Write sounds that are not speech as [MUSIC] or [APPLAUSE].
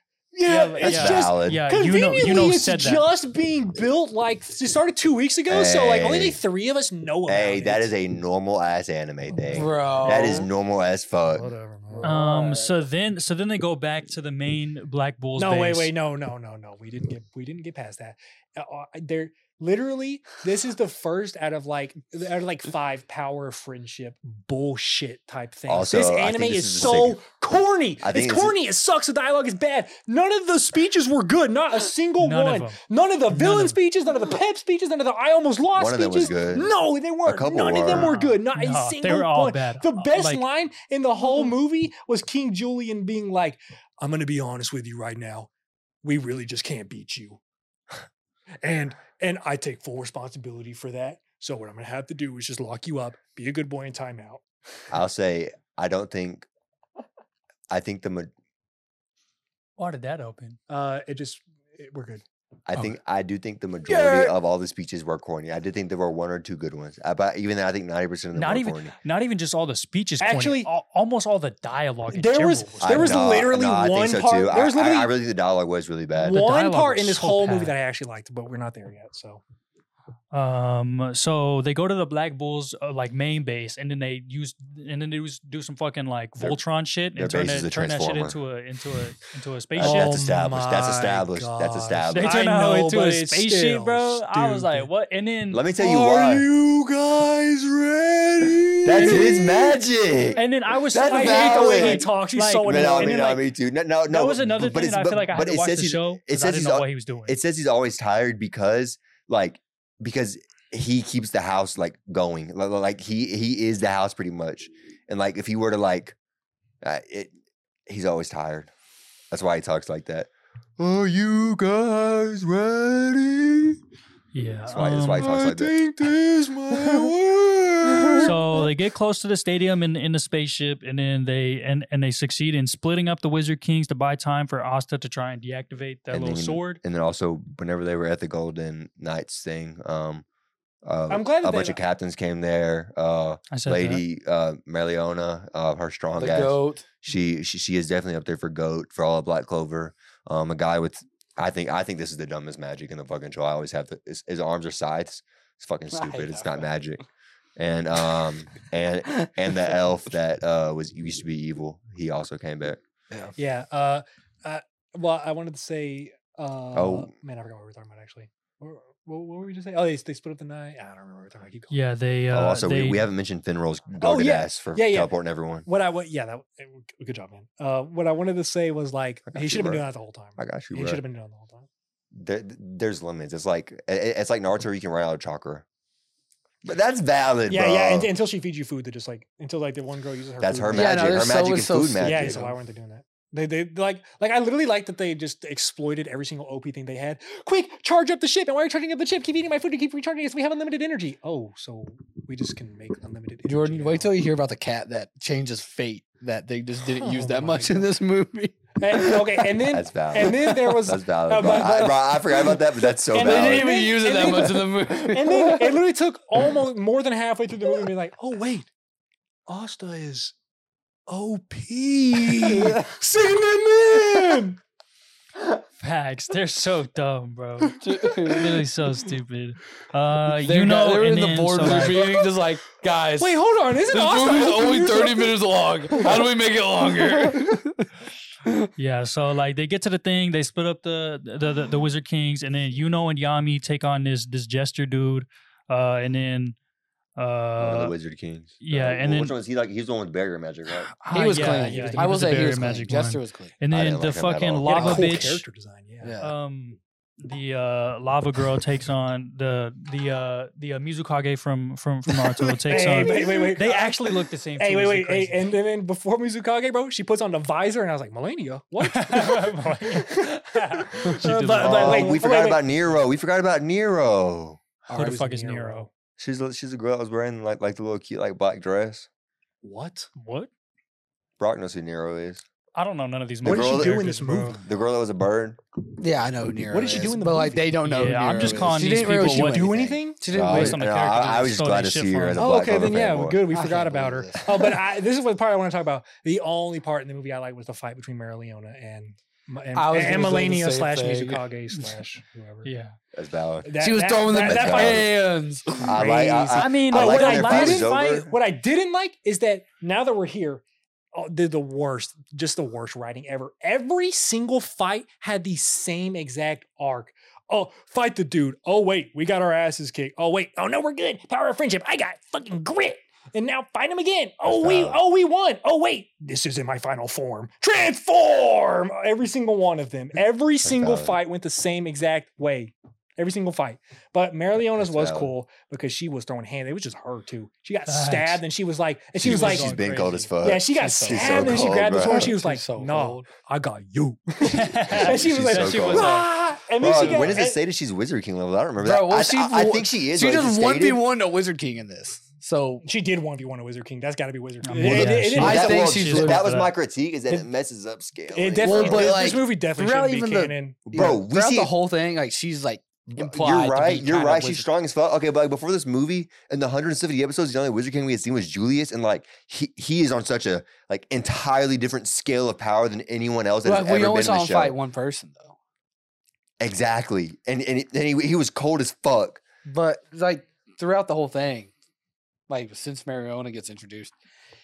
yeah, like, it's yeah. just valid. yeah, Uh, you know, Conveniently, you know, it's said that. just being built like it started two weeks ago, so like only Hey. three of us know about Hey, it. that is a normal ass anime thing. Bro. That is normal as fuck. whatever. man. Um. So then, so then they go back to the main Black Bulls. no, wait, base. wait, no, no, no, no. We didn't get we didn't get past that. Uh, uh, there, Literally, this is the first out of like out of like five power friendship bullshit type things. Also, this I think anime this is, is the so second- corny. I think this is- It's corny. It sucks. The dialogue is bad. None of the speeches were good. Not a single None of one. them. None of the None villain of 'em. speeches. None of the pep speeches. None of the I almost lost One of them was speeches. good. No, they weren't. couple None of them were. were good. Not No, a they single were all one. bad. The Uh, best like- Mm-hmm. line in the whole movie was King Julian being like, "I'm going to be honest with you right now. We really just can't beat you." [LAUGHS] and and I take full responsibility for that. So what I'm going to have to do is just lock you up, be a good boy in timeout. I'll say I don't think. I think the ma- Why did that open? Uh, it just it- we're good. I Okay. think I do think the majority Yeah. of all the speeches were corny. I did think there were one or two good ones. I, but even then, I think ninety percent of them Not were even- corny. Not even just all the speeches. corny, Actually- al- almost all the dialogue. In There general was- was there I- was no, literally no, I think one so part- Too. there I- was I, I literally- really think the dialogue was really bad. The One dialogue part was in this so whole movie bad. that I actually liked, but we're not there yet. So Um, so they go to the Black Bulls uh, like main base, and then they use and then they use, do some fucking like Their- Voltron shit their and turn, base is that a turn that shit transformer. into a into a into a That's- spaceship. that's established. That's my established. That's gosh. Oh they established. turn I that know, into but a it's spaceship, still bro. I was like, stupid. what? And then Let me tell you why. you guys ready? That's [LAUGHS] his magic. and then I was so That's I like, hate the way he valid. talks. He's Like, so no, and no, annoying. I then, mean, no, like, me too. No, no, that no. was another but thing it's- that I feel but- like I but had to it watch says the he's- it show. 'cause I says didn't he's know al- what he was doing. It says he's always tired because, like, because he keeps the house like going. Li- li- Like he he is the house pretty much. And like if he were to like, uh, it, he's always tired. That's why he talks like that. Are you guys ready? yeah, That's why- that's why he um, talks like that. this [LAUGHS] my so they get close to the stadium in, in the spaceship, and then they and, and they succeed in splitting up the Wizard Kings to buy time for Asta to try and deactivate that And little then- sword. And then also, whenever they were at the Golden Knights thing, um, uh, I'm glad that a they- bunch of captains came there. Uh, I said, that. lady uh, Mariona, uh, her strong The ass. goat. She, she she is definitely up there for goat for all of Black Clover. Um, a guy with I think I think this is the dumbest magic in the fucking show. I always have the, his, his arms are scythes. It's [LAUGHS] fucking I stupid. It's know. not magic. And um and and the [LAUGHS] [LAUGHS] elf that uh was used to be evil. He also came back. Yeah. Uh, uh, well, I wanted to say. Uh, oh Oh. man, I forgot what we were talking about actually. What, what, what were we just saying? Oh, they, they split up the night. I don't remember. What we were talking about. Keep going. Yeah, they. Uh, oh, also they, we, we haven't mentioned Finroll's dogged Oh, yeah. ass for Yeah, yeah. teleporting everyone. What I what yeah that eh, g- good job man. Uh, what I wanted to say was like I got he you, should have been bro. doing that the whole time. I got you. He bro. should have been doing that the whole time. there, there's limits. It's like it- it's like Naruto. You can run out of chakra, but that's valid. Yeah, bro. yeah. And, until she feeds you food, they just like until like the one girl uses her. that's food her to- Yeah, no, magic. they're her so- magic is so food stupid. magic. Yeah, so why weren't they doing that? They they like like I literally like that they just exploited every single OP thing they had. Quick, charge up the ship! And while you're charging up the ship, keep eating my food and keep recharging it. So we have unlimited energy. Oh, so we just can make unlimited. Energy Jordan, now. wait till you hear about the cat that changes fate that they just didn't [LAUGHS] use Oh that my much in God. this movmovie. And- okay, [LAUGHS] and then that's valid. and then there was that's valid. uh, bro. but- I, but- bro, I forgot about that, but that's so And They didn't valid. even use it And that then- much in the [LAUGHS] movie. and then it literally took almost more than halfway through the movie to be like, oh wait, Asta is OP. [LAUGHS] Sing them in. Facts. They're so dumb, [LAUGHS] bro. [LAUGHS] Dude. Really so stupid. Uh, They're you know, they were and in the then, board so, like, meeting, just like guys. Wait, hold on, isn't this Asta movie's OP or only thirty something?" minutes long. How do we make it [LAUGHS] longer? yeah. So like they get to the thing, they split up the the the, the Wizard Kings, and then you know and Yami take on this this jester dude, uh, and then One of the uh, Wizard Kings. yeah, Uh, and wh- then- which one was he like? He was the one with barrier magic, right? ah, He was yeah, clean. yeah, I will was the say he barrier was clean. magic one. Jester was clean. And I then didn't the like him at fucking all. He had a lava cool bitch. character design. Yeah. Yeah. Uh, Um, the uh, lava girl takes on the the uh, the uh, Mizukage from from [LAUGHS] from Naruto takes Hey, on. wait, wait, wait. uh, They actually look the same. Hey, too, wait, isn't wait, it hey, crazy? and, and then before Mizukage, bro, she puts on the visor, and I was like, Melania, [LAUGHS] what? Melania. She Uh, did but- but oh, wait, we wait, forgot wait. about Nero. We forgot about Nero. Who Ours the was fuck is Nero. Nero? She's a- she's a girl that was wearing like like the little cute like black dress. What? What? Brock knows who Nero is. I don't know none of these. The what did girl she that- do in this characters, bro. movie? The girl that was Mm. a bird. Yeah, I know who Nero. What did she do is, in the But like movie? they don't know. who Yeah, I'm Nero just is. calling she these didn't really people What what- do anything? She didn't No, really Based on the no, character, Uh, I, they I was just stole glad that to shit see her from as a him. Oh, black okay, then Clover yeah, fanboy. good. We I forgot can't [LAUGHS] about her. believe this. Oh, but I, this is what part I want to talk about. The only part in the movie I liked was the fight between Mara Leona and and, I and was gonna say the Melania same slash thing. Mizukage slash whoever. Yeah. That's valid. That- she was that- throwing that- the that That's fight was hands. [LAUGHS] I like. I, crazy. I- I mean, I No, like what that I their fight liked- is fight- over. What I didn't like is that now that we're here, oh, they're the worst, just the worst writing ever. Every single fight had the same exact arc. Oh, fight the dude. Oh, wait, we got our asses kicked. Oh, wait. Oh, no, we're good. Power of friendship. I got fucking grit. And now fight him again. Oh, we, Stop. oh, we won. Oh, wait. This isn't my final form. Transform. Every single one of them. Every single valid. fight went the same exact way. Every single fight. But Marileona's That's was valid. cool because she was throwing hand. It was just her, too. She got Facts. stabbed and she was like, and she Dude, was like, she's been going cold as crazy. fuck. yeah, she got she's so stabbed cold, and she grabbed the bro. sword. She was She's like, no, old. I got [LAUGHS] you. and she was She's like- so she cold. was like, Rah! and then Bro, she got, when does it and- say that she's Wizard King level? I don't remember Bro, that. well, I, she I- I wa- think she is. she right? Is just it one v stated? one to Wizard King in this. So She did one v one a Wizard King. That's got to be Wizard King. I'm with It- that. it- it- She it- I That- think well, she's that, looking for was that. my critique is that It- it, messes up scale. It definitely. but, this, like, movie definitely throughout shouldn't be even the- canon. Bro, we throughout see the it- whole thing, like she's like implied. You're to be right. You're kind of right. She's Wizard- strong as fuck. Okay, but like before this movie, in the 170 episodes, the only Wizard King we had seen was Julius, and like he he is on such a like entirely different scale of power than anyone else that Like, has ever we been only in saw the him show. fight one person though. Exactly, and and, and he, he was cold as fuck. But like throughout the whole thing, like since Mariona gets introduced,